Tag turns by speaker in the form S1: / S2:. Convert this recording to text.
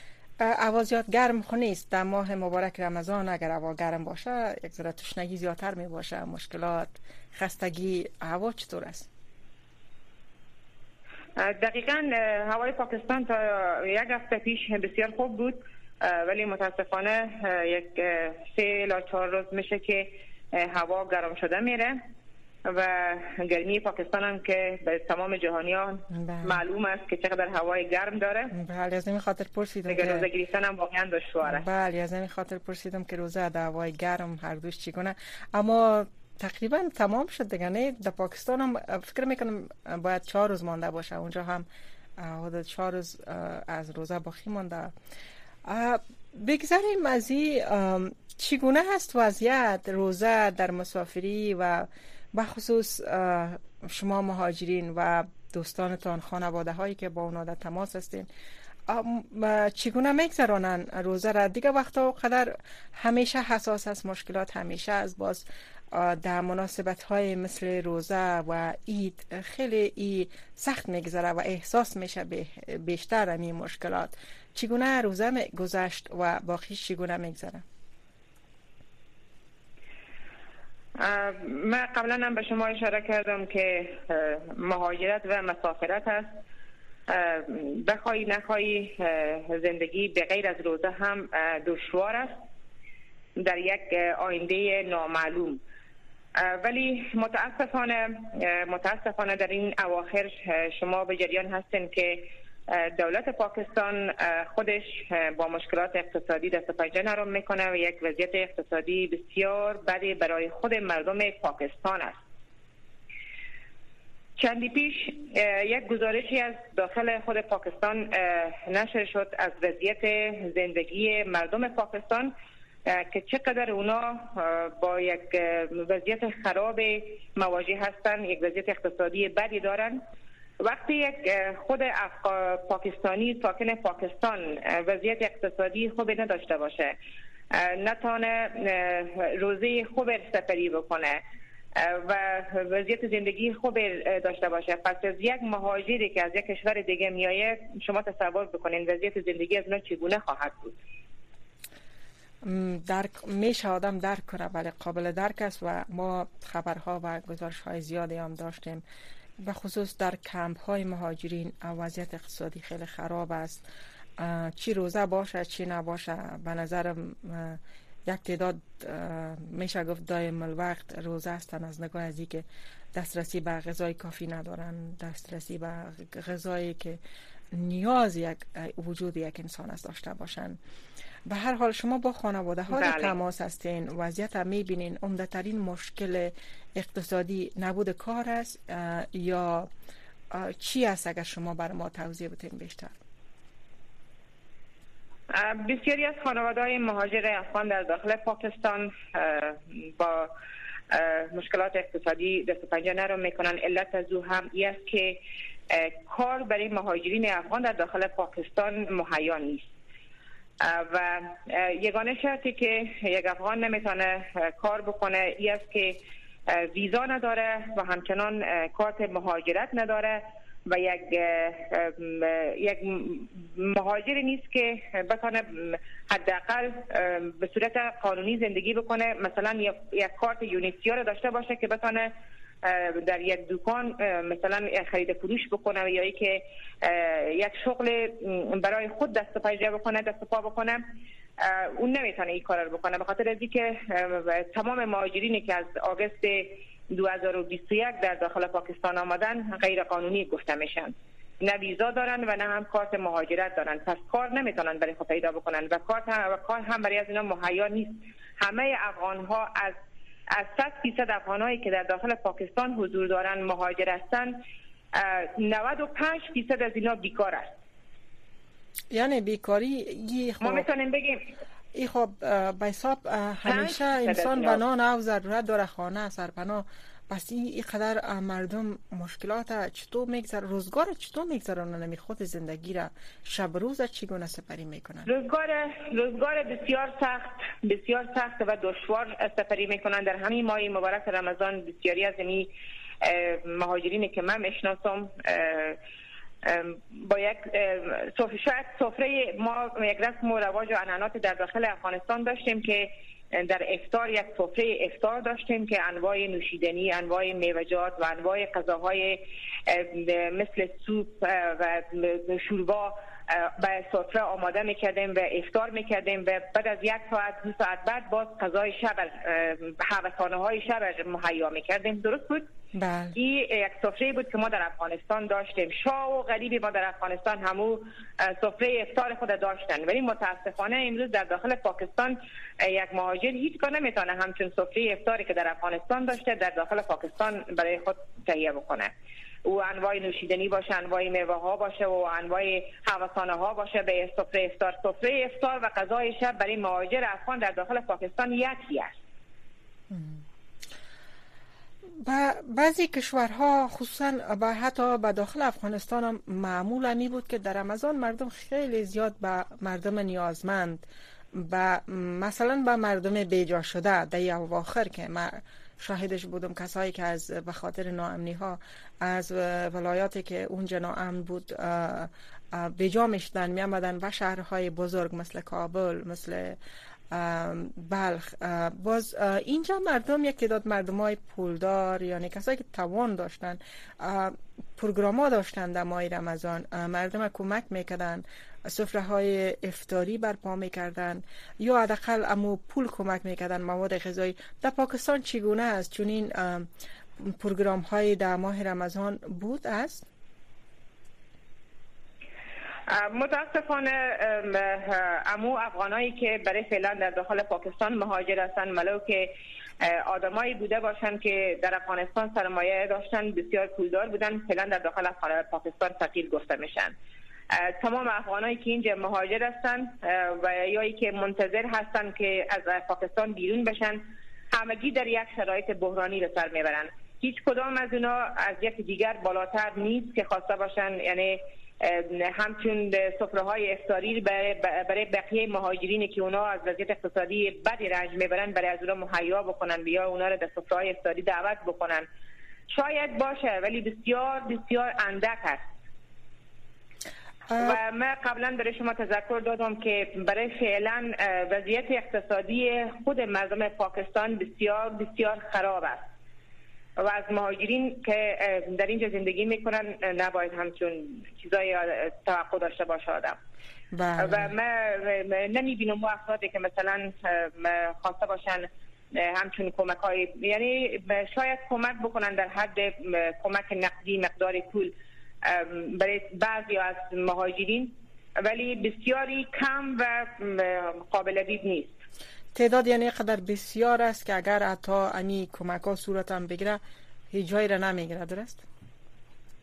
S1: عوازیات گرم خو نیست در ماه مبارک رمضان اگر هوا گرم باشه یک ذره تشنگی زیادتر می باشه مشکلات خستگی هوا چطور است؟
S2: دقیقا هوای پاکستان تا یک هفته پیش بسیار خوب بود. ولی متاسفانه یک سه الا چهار روز میشه که هوا گرم شده میره و گرمی پاکستان هم که به تمام جهانیان بله. معلوم است که چقدر هوای گرم داره.
S1: بله از این خاطر پرسیدم که
S2: روزه گرفتن هم واقعا دشواره.
S1: بله از این خاطر پرسیدم که روزه در هوای گرم هر دوش چگونه. اما تقریبا تمام شد دیگه نه؟ در پاکستان هم فکر می‌کنم باید چهار روز مانده باشه. اونجا هم حدود چهار روز از روزه باقی مانده. بگذاریم از این چگونه هست وضعیت روزه در مسافری و بخصوص شما مهاجرین و دوستانتان خانواده هایی که با اونا در تماس هستین چگونه میگذرانن روزه را؟ دیگه وقتا قدر همیشه حساس است مشکلات همیشه از باز در مناسبت های مثل روزه و عید خیلی ای سخت میگذره و احساس میشه بیشتر این مشکلات. چگونه روزه گذشت و باقی چگونه میگذره؟
S2: من قبلا هم به شما اشاره کردم که مهاجرت و مسافرت است بخوای نخوای زندگی به غیر از روزه هم دشوار است. در یک آینده نامعلوم. ولی متاسفانه متاسفانه در این اواخر شما به جریان هستین که دولت پاکستان خودش با مشکلات اقتصادی دست پنجه نرم می‌کنه و یک وضعیت اقتصادی بسیار بدی برای خود مردم پاکستان است. چندی پیش یک گزارشی از داخل خود پاکستان نشر شد از وضعیت زندگی مردم پاکستان که چقدر اونا با یک وضعیت خراب مواجه هستند یک وضعیت اقتصادی بدی دارند وقتی یک خود پاکستانی ساکن پاکستان وضعیت اقتصادی خوبی نداشته باشه نتانه روزی خوب سفری بکنه و وضعیت زندگی خوب داشته باشه پس از یک مهاجری که از یک کشور دیگه میایه شما تصور بکنین وضعیت زندگی از اونها چگونه خواهد بود؟
S1: درک میشه آدم درک کنه ولی قابل درک است و ما خبرها و گزارش های زیادی هم داشتیم. به خصوص در کمپ های مهاجرین وضعیت اقتصادی خیلی خراب است. چی روزه باشه چی نباشه؟ به نظرم یک تعداد میشه گفت دایم الوقت روزه هستن از نگاه از که دسترسی به غذای کافی ندارن دسترسی به غذایی که نیاز یک وجود یک انسان است داشته باشن. به هر حال شما با خانواده ها بله. تماس هستین وضعیت هم می‌بینین. عمدترین مشکل اقتصادی نبود کار است یا چی است اگر شما بر ما توضیح بتین بیشتر؟
S2: بسیاری از خانواده های مهاجر افغان در داخل پاکستان با مشکلات اقتصادی دست و پنجه نرم می‌کنن. علت از او هم ای است که کار برای مهاجرین افغان در داخل پاکستان مهیا نیست. و یگانه شرطی که یک افغان نمی‌تونه کار بکنه ای است که ویزا نداره و همچنان کارت مهاجرت نداره و یک یک مهاجری نیست که بتونه حداقل به صورت قانونی زندگی بکنه. مثلا یک کارت یونیسیا داشته باشه که بتونه در یک دکان مثلا خرید فروش بکنه یا که یک شغل برای خود دست پنجه بکنه دست پا بکنه اون نمی‌تونه این کار رو بکنه. به خاطر از که تمام مهاجرینی که از آگست 2021 در داخل پاکستان آمدن غیر قانونی گفته میشن. نه ویزا دارن و نه هم کارت مهاجرت دارن. پس کار نمی‌تونن برای خود پیدا بکنن و کارت هم و کار هم برای از اینا مهیا نیست. همه افغان ها از از 100 درصد افغانایی که در داخل پاکستان حضور دارن مهاجر هستن 95 درصد از اینا بیکار است.
S1: یعنی بیکاری
S2: ما می‌تونیم بگیم.
S1: ای خب به حساب همیشه انسان بنا او ضرورت داره خانه سرپناه پس این قدر مردم مشکلات چطور میگذر روزگار چطور میگذرانن خود زندگی را شب روز چگونه سپری می‌کنن؟
S2: روزگار روزگار بسیار سخت بسیار سخت و دشوار سپری می‌کنن. در همین ماه مبارک رمضان بسیاری از این مهاجرین که من می‌شناسم با یک شاید ما یک رسم و رواج و عنعنات در داخل افغانستان داشتیم که در افتار یک سفره افتار داشتیم که انواع نوشیدنی انواع میوجات و انواع غذاهای مثل سوپ و شوربا به سفره آماده می‌کردیم و افتار می‌کردیم و بعد از یک ساعت دو ساعت بعد باز غذای شب حوثانه های شب مهیا می‌کردیم. درست بود؟
S1: بله.
S2: این یک سفره بود که ما در افغانستان داشتیم. شاه و غریبی ما در افغانستان همو سفره افتار خود داشتن. ولی متاسفانه امروز در داخل پاکستان یک مهاجر هیچ کار نمی‌تونه همچون سفره افتاری که در افغانستان داشته در داخل پاکستان برای خود تهیه بکنه. او انواع نوشیدنی باشه انواع میوه ها باشه و انواع حواسانه ها باشه به سفره افتار سفره افتار و غذای شب برای مهاجر افغان در داخل پاکستان یکی است.
S1: بعضی کشورها خصوصا با حتی به داخل افغانستان هم معمول می بود که در رمضان مردم خیلی زیاد به مردم نیازمند و مثلا به مردم بیجا شده در اواخر که ما شاهدش بودم کسایی که از به خاطر ناامنی ها از ولایاتی که اونجا ناامن بود بیجا می‌شدن می آمدن و شهرهای بزرگ مثل کابل مثل بلخ باز اینجا مردم یک داد مردم های پولدار یعنی کسایی که توان داشتن پروگرام ها داشتن در ماه رمضان. مردم کمک می‌کردن سفره های افتاری برپا می‌کردن یا حداقل امو پول کمک می‌کردن مواد غذایی. در پاکستان چگونه است؟ چون این پروگرام های در ماه رمضان بود است؟
S2: متاسفانه امو افغانایی که برای فعلا در داخل پاکستان مهاجر هستند ملو که آدمایی بوده باشند که در افغانستان سرمایه داشتن بسیار پولدار بودن فعلا در داخل پاکستان فقیر گفته میشن. تمام افغانایی که اینجا مهاجر هستند و یایی که منتظر هستند که از پاکستان بیرون بشن همگی در یک شرایط بحرانی به سر می‌برند هیچ کدام از اونا از یک دیگر بالاتر نیست که خواسته باشن یعنی همچون سفره های افتاری برای بقیه مهاجرین که اونا از وضعیت اقتصادی بدی رنج می‌برن برای از اونا مهیا بکنن یا اونا رو در سفره های افتاری دعوت بکنن. شاید باشه ولی بسیار بسیار اندک است. و من قبلا برای شما تذکر دادم که برای فعلا وضعیت اقتصادی خود مردم پاکستان بسیار بسیار خراب است. و از مهاجرین که در اینجا زندگی می‌کنن نباید همچون چیزای توقع داشته باشه آدم. بله. و ما نمی‌بینم افرادی که مثلا خواسته باشن همچون کمک های یعنی شاید کمک بکنن در حد کمک نقدی مقدار پول برای بعضی از مهاجرین ولی بسیاری کم و قابل دید نیست.
S1: تعداد یعنی قدر بسیار است که اگر حتی امی کمک ها صورت هم بگیره هیچ جایی را نمی‌گیره درست؟